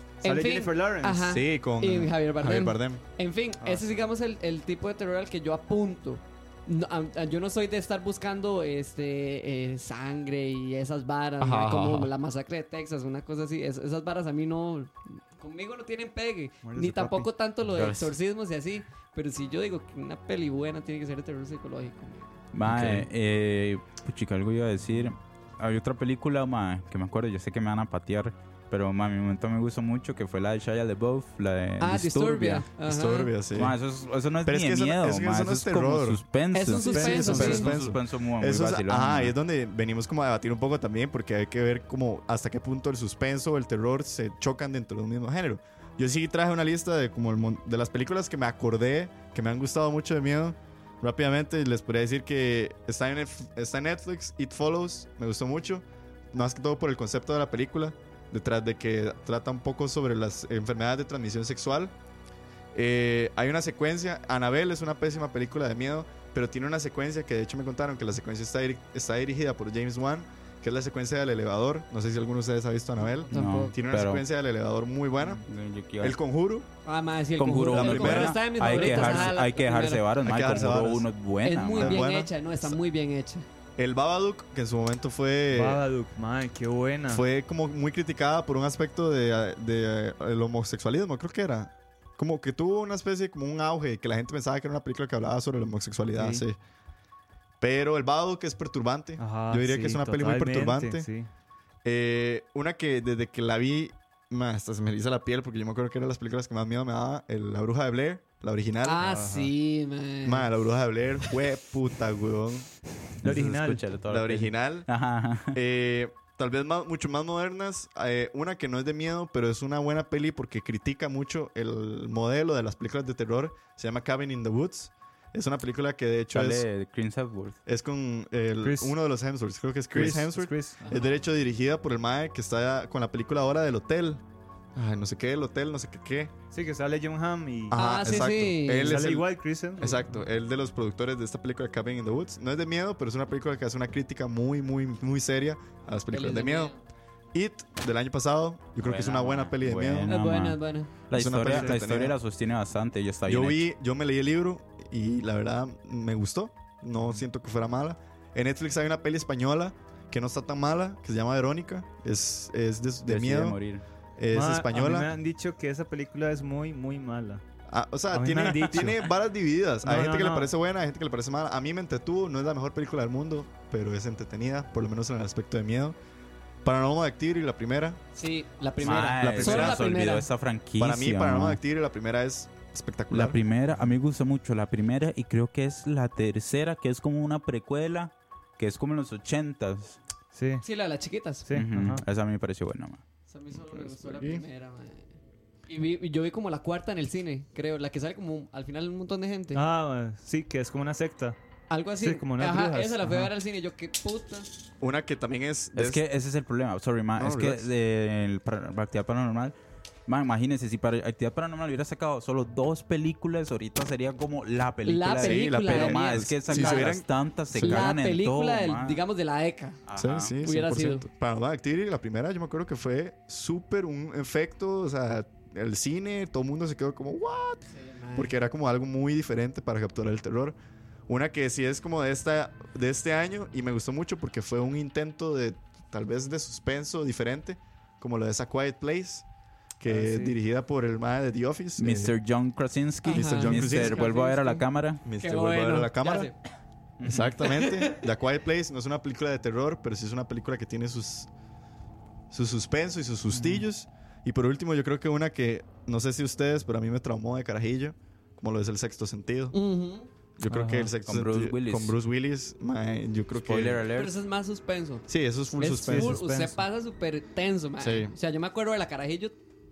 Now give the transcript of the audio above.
En Sale fin, Jennifer Lawrence. ajá. Sí, con Y Javier Bardem. Javier Bardem. En fin, ese es, digamos, el, el tipo de terror al que yo apunto. No, a- a- yo no soy de estar buscando este eh, sangre y esas varas, Ajá, ¿no? ajá, como ajá. la masacre de Texas, una cosa así. Es- esas varas a mí no. Conmigo no tienen pegue. Muérdese, ni tampoco tanto lo de Dios. exorcismos y así. Pero si yo digo que una peli buena tiene que ser de terror psicológico. Mae, eh, puchica, algo iba a decir. Había otra película, mae, que me acuerdo, yo sé que me van a patear, pero mae, mi momento me gustó mucho, que fue la de Shia LaBeouf, la de Ah, Disturbia. Disturbia. Ajá. Disturbia, sí. Mae, eso, es- eso no es Pero es ni que de eso no- miedo, es que mae, eso eso no es, es como terror. suspenso. Es un sí, suspenso, es un sí. Es un suspenso. suspenso muy, muy Eso es, vacilón, ajá, mae. y es donde venimos como a debatir un poco también, porque hay que ver como hasta qué punto el suspenso o el terror se chocan dentro de un mismo género. Yo sí traje una lista de como el mon- de las películas que me acordé, que me han gustado mucho de miedo. Rápidamente les podría decir que está en, Nef- está en Netflix, It Follows, me gustó mucho, más que todo por el concepto de la película, detrás de que trata un poco sobre las enfermedades de transmisión sexual. Eh, hay una secuencia, Anabel es una pésima película de miedo, pero tiene una secuencia que de hecho me contaron que la secuencia está, diri- está dirigida por James Wan, que es la secuencia del elevador. No sé si alguno de ustedes ha visto Anabel. Tampoco. Tiene una pero- Mm, secuencia del elevador muy buena. Yo quiero- El conjuro, Ah, madre, sí, el Conjuro conjuro. uno el es conjuro buena. está en mis hay que favoritas. Ajá, dejarse, la hay que dejarse primera. varas, Hay mae, que dejarse Conjuro varas. uno es buena. Es muy mae. bien buena. hecha, no, está muy bien hecha. el Babadook, que en su momento fue, Babadook, madre, qué buena. fue como muy criticada por un aspecto de, de- eh, el homosexualismo, creo que era. Como que tuvo una especie, como un auge, que la gente pensaba que era una película que hablaba sobre la homosexualidad, sí. Sí. Pero el Babadook es perturbante. Ajá, Yo diría que sí, es una peli muy totalmente, perturbante. sí. Eh, una que desde que la vi, ma, hasta se me eriza la piel porque yo me acuerdo que eran las películas que más miedo me daba. el- la Bruja de Blair, la original. Ah, sí, man. Ma, la Bruja de Blair fue puta, weón. La Entonces, original. escúchalo todo La lo que- original. Ajá, ajá. Eh, tal vez más- mucho más modernas. eh, una que no es de miedo, pero es una buena peli porque critica mucho el modelo de las películas de terror. Se llama Cabin in the Woods. Es una película que de hecho es, Sale Chris Hemsworth. es con el- Chris. uno de los Hemsworths. Creo que es Chris, Hemsworth. Chris. Es derecho dirigida por el Mae que está con la película ahora del hotel. Ay, no sé qué, el hotel, no sé qué, qué. Sí, que sale John Hamm y Ah, sí, sí. Él y es sale el- igual Chris Hemsworth. Exacto, él de los productores de esta película Cabin in the Woods. No es de miedo, pero es una película que hace una crítica muy, muy, muy seria a las películas Pelis de de miedo. It del año pasado, yo creo que es Buena, una buena ma, peli de miedo. buena. Es No, buena, ma. es buena. La Es una historia, película la historia entretenida. la sostiene bastante. Ella está bien hecha. Yo vi, yo me leí el libro y la verdad me gustó. No siento que fuera mala. En Netflix hay una peli española que no está tan mala, que se llama Verónica. Es, es de, de Decide miedo, morir. es Ma, A mí me española. han dicho que esa película es muy, muy mala. Ah, o a sea, mí me tiene, han dicho. tiene varas divididas. hay No, gente no, que le no. parece buena, hay gente que le parece mala. A mí me entretuvo, no es la mejor película del mundo, pero es entretenida, por lo menos en el aspecto de miedo. Paranormal Activity, la primera. Sí, la Ah. primera. Mae, primera. se Solo la nos olvidó primera. esta franquicia. Para mí, Paranormal mae. Activity, la primera es espectacular. La primera, a mí me gusta mucho la primera y creo que es la tercera, que es como una precuela, que es como en los ochentas. Sí, Sí, la de las chiquitas. sí. Ujú, ajá. Esa a mí me pareció buena. ma. Esa a mí solo me Entonces, gustó por la aquí. primera, mae. Y, vi- y yo vi como la cuarta en el cine, creo. La que sale como al final un montón de gente. Ah, sí, que es como una secta. Algo así. sí, como unas Ajá, brujas, esa la fui a ajá. ver al cine. Yo, qué puta. Una que también es... de Es que ese es el problema, sorry, ma. No, es que relax. de el para- la actividad paranormal, ma, imagínense, si para actividad paranormal hubiera sacado solo dos películas, ahorita sería como la película. la de- sí, película. la Pero, de ma, miedo. es que Si se sacan las hubieran- tantas, se la cagan en todo. película, del- ma. digamos, de la ECA. Sí, Ajá. sí, Hubiera 100%. sido. Paranormal Activity, la primera, yo me acuerdo que fue súper un efecto, o sea, el cine, todo el mundo se quedó como, ¿what? Porque era como algo muy diferente para capturar el terror. Una que sí es como de, esta, de este año y me gustó mucho porque fue un intento de, tal vez, de suspenso diferente, como lo de esa Quiet Place, que Ah, es sí. dirigida por el madre de The Office. eh, Mr. John Krasinski. Ajá. Mr. John Mr. Krasinski. Vuelvo a ver a la cámara. Qué Mr. Vuelvo eh, a Este, ver a bueno, la cámara. ya sé. Exactamente. The Quiet Place no es una película de terror, pero sí es una película que tiene sus su suspenso y sus sustillos. Y por último, yo creo que una que no sé si ustedes, pero a mí me traumó de carajillo, como lo es el sexto sentido. Ujú. Yo creo que Ajá. el sexto Con Bruce sentido- Willis. con Bruce Willis, mae, yo creo Spoiler que Pero alert. eso es más suspenso. Sí, eso es full Es suspenso. full, suspenso. usted pasa súper tenso, man. Sí. O sea, yo me acuerdo de la carajillo